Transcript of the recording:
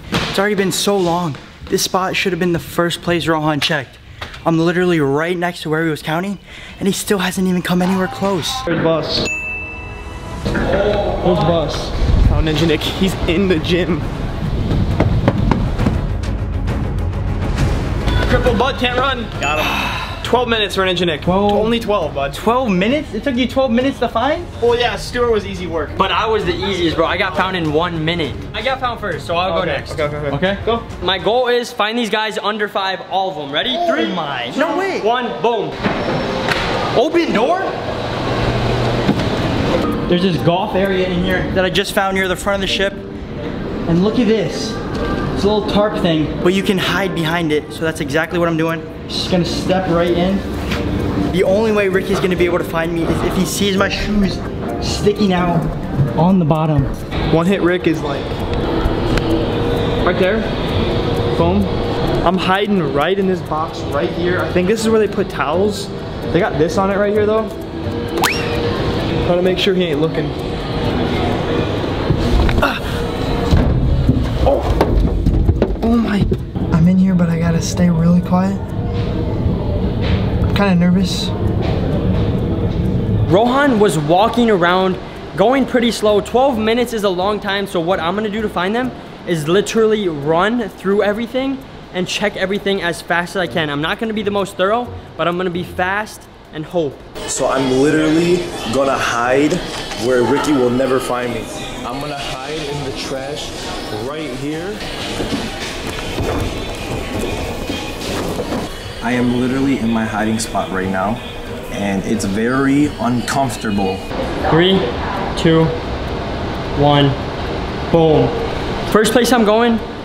It's already been so long. This spot should have been the first place Rohan checked. I'm literally right next to where he was counting, and he still hasn't even come anywhere close. There's bus. There's bus. Found Ninja Nick. He's in the gym. Crippled butt can't run. Got him. 12 minutes for Ninja Nick. 12. Only 12, bud. 12 minutes? It took you 12 minutes to find? Well, yeah, Stuart was easy work. But I was the easiest, bro. I got found in one minute. I got found first, so I'll go next. Okay, okay, okay. Okay. Go. My goal is find these guys under five, all of them. Ready? Three. Oh my. No way. One, boom. Open door? There's this golf area in here that I just found near the front of the ship. And look at this. It's a little tarp thing, but you can hide behind it. So that's exactly what I'm doing. Just gonna step right in. The only way Ricky's gonna be able to find me is if he sees my shoes sticking out on the bottom. One hit Rick is like right there. Boom. I'm hiding right in this box right here. I think this is where they put towels. They got this on it right here though. Trying to make sure he ain't looking. Ah. Oh. Oh my. I'm in here, but I gotta stay really quiet. I'm kinda nervous. Rohan was walking around, going pretty slow. 12 minutes is a long time, so what I'm gonna do to find them is literally run through everything and check everything as fast as I can. I'm not gonna be the most thorough, but I'm gonna be fast and hope. So I'm literally gonna hide where Ricky will never find me. I'm gonna hide in the trash right here. I am literally in my hiding spot right now, and it's very uncomfortable. Three, two, one, boom. First place I'm going,